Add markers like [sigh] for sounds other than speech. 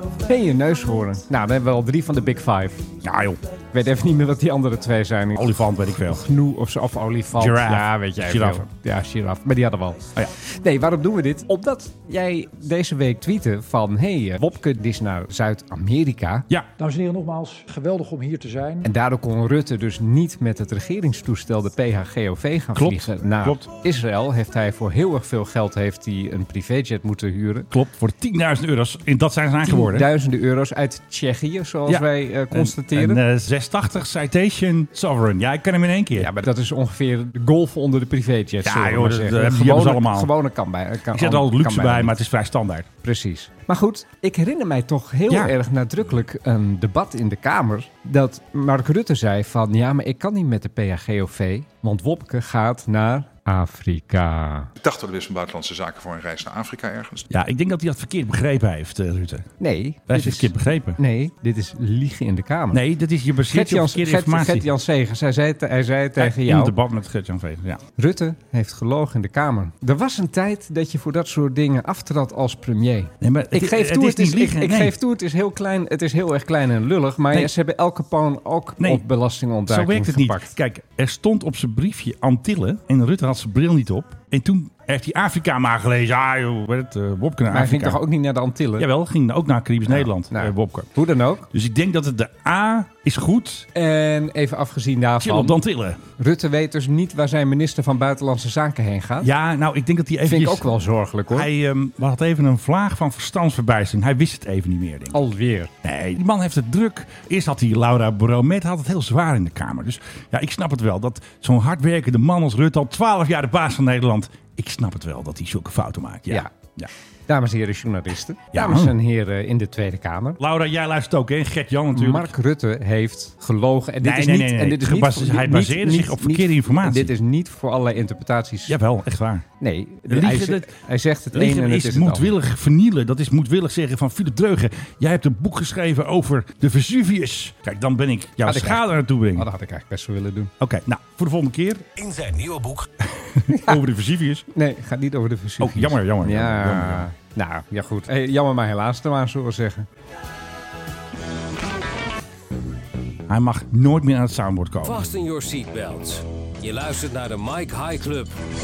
Hé, je neushoorn. Nou, we hebben al drie van de big five. Ja joh, Ik weet even niet meer wat die andere twee zijn. Ik- olifant weet ik veel. Gnoe of, zo, of olifant. Giraffe. Ja, weet jij Giraffe. veel. Ja, giraffe. Maar die hadden we al. Oh ja. Nee, waarom doen we dit? Omdat jij deze week tweette van... Hé, hey, eh, Wopke, dit is naar Zuid-Amerika. Ja, Dames en heren, nogmaals, geweldig om hier te zijn. En daardoor kon Rutte dus niet met het regeringstoestel de PHGOV gaan Klopt, vliegen Nou. naar klopt. Israël. Heeft hij voor heel erg veel geld heeft hij een privéjet moeten huren. klopt. Voor 10.000 euro's. En dat zijn ze aan geworden. Duizenden euro's uit Tsjechië, zoals Ja. wij eh, constateren. Een, een, eh, 680 Citation Sovereign. Ja, ik ken hem in één keer. ja, maar dat is ongeveer de golf onder de privéjets. Ja, zullen we joh, maar dat- zeggen. dat hebben ze eh, gewone, allemaal. gewone kan bij. Kan, ik zet er al kan luxe bij, niet. maar het is vrij standaard. Precies. Maar goed, ik herinner mij toch heel Ja. erg nadrukkelijk een debat in de Kamer. Dat Mark Rutte zei van ja, maar ik kan niet met de PHGOV, want Wopke gaat naar Afrika. Ik dacht dat het is van buitenlandse zaken voor een reis naar Afrika ergens. Ja, ik denk dat hij dat verkeerd begrepen heeft, eh, Rutte. Hij Nee, heeft dit het is, verkeerd begrepen. nee, dit is liegen in de Kamer. Nee, dat is je baseert je op Gert-Jan verkeerde Gert- informatie. Gert-Jan Segers, hij zei, te- hij zei tegen In het jou, debat met Gert-Jan Veger, ja. Rutte heeft gelogen in de Kamer. Er was een tijd dat je voor dat soort dingen aftrad als premier. Nee, maar het Ik is- geef het toe, is het is, niet liegen, ik, ik nee. geef toe, het is heel klein, het is heel erg klein en lullig. Maar Nee. ze hebben elke poon ook Nee. op Zo belastingontduiking werkt het niet. gepakt. Kijk, er stond op zijn briefje Antillen en Rutte had zijn bril niet op. En toen heeft hij Afrika maar gelezen. Ah joh, werd het, eh, Wopke naar Maar hij Afrika. ging toch ook niet naar de Antillen? Jawel, ging ook naar Caribisch Nederland, nou. eh, Wopke. Hoe dan ook. Dus ik denk dat het de A is goed. En even afgezien Chill op de daarvan. Antillen. Rutte weet dus niet waar zijn minister van Buitenlandse Zaken heen gaat. Ja, nou, ik denk dat hij Dat eventjes... vind ik ook wel zorgelijk hoor. Hij ehm, had even een vlaag van verstandsverbijstering. Hij wist het even niet meer, denk ik. Alweer. Nee, die man heeft het druk. Eerst had hij Laura Bromet, had het heel zwaar in de Kamer. Dus ja, ik snap het wel. Dat zo'n hardwerkende man als Rutte al twaalf jaar de baas van Nederland ik snap het wel dat hij zulke fouten maakt. Ja. Ja. ja. Dames en heren journalisten, Ja, dames man. en heren in de Tweede Kamer. Laura, jij luistert ook, hè? Gert Jan natuurlijk. Mark Rutte heeft gelogen. En dit Nee, is nee, niet, nee, nee. En dit is Gebase- niet, hij niet- baseerde zich niet- op verkeerde niet- informatie. Dit is niet voor allerlei interpretaties. Jawel, echt waar. Nee, Liegen, hij, ze- dat- hij zegt het een Liegen en het is, is het ander. moedwillig vernielen. Dat is moedwillig zeggen van Philip Dreugen. Jij hebt een boek geschreven over de Vesuvius. Kijk, dan ben ik jouw Had ik schade naartoe brengen. Oh, Oké, dat had ik eigenlijk best wel willen doen. nou, voor de volgende keer In zijn nieuwe boek. [laughs] over de Vesuvius. Nee, het gaat niet over de Vesuvius. Oh, jammer, jammer, Ja, jammer, jammer, jammer. nou, ja goed. Eh, jammer maar helaas, te maar, zullen we zeggen. Hij mag nooit meer aan het soundboard komen. Vast in your seatbelts. Je luistert naar de Mike High Club.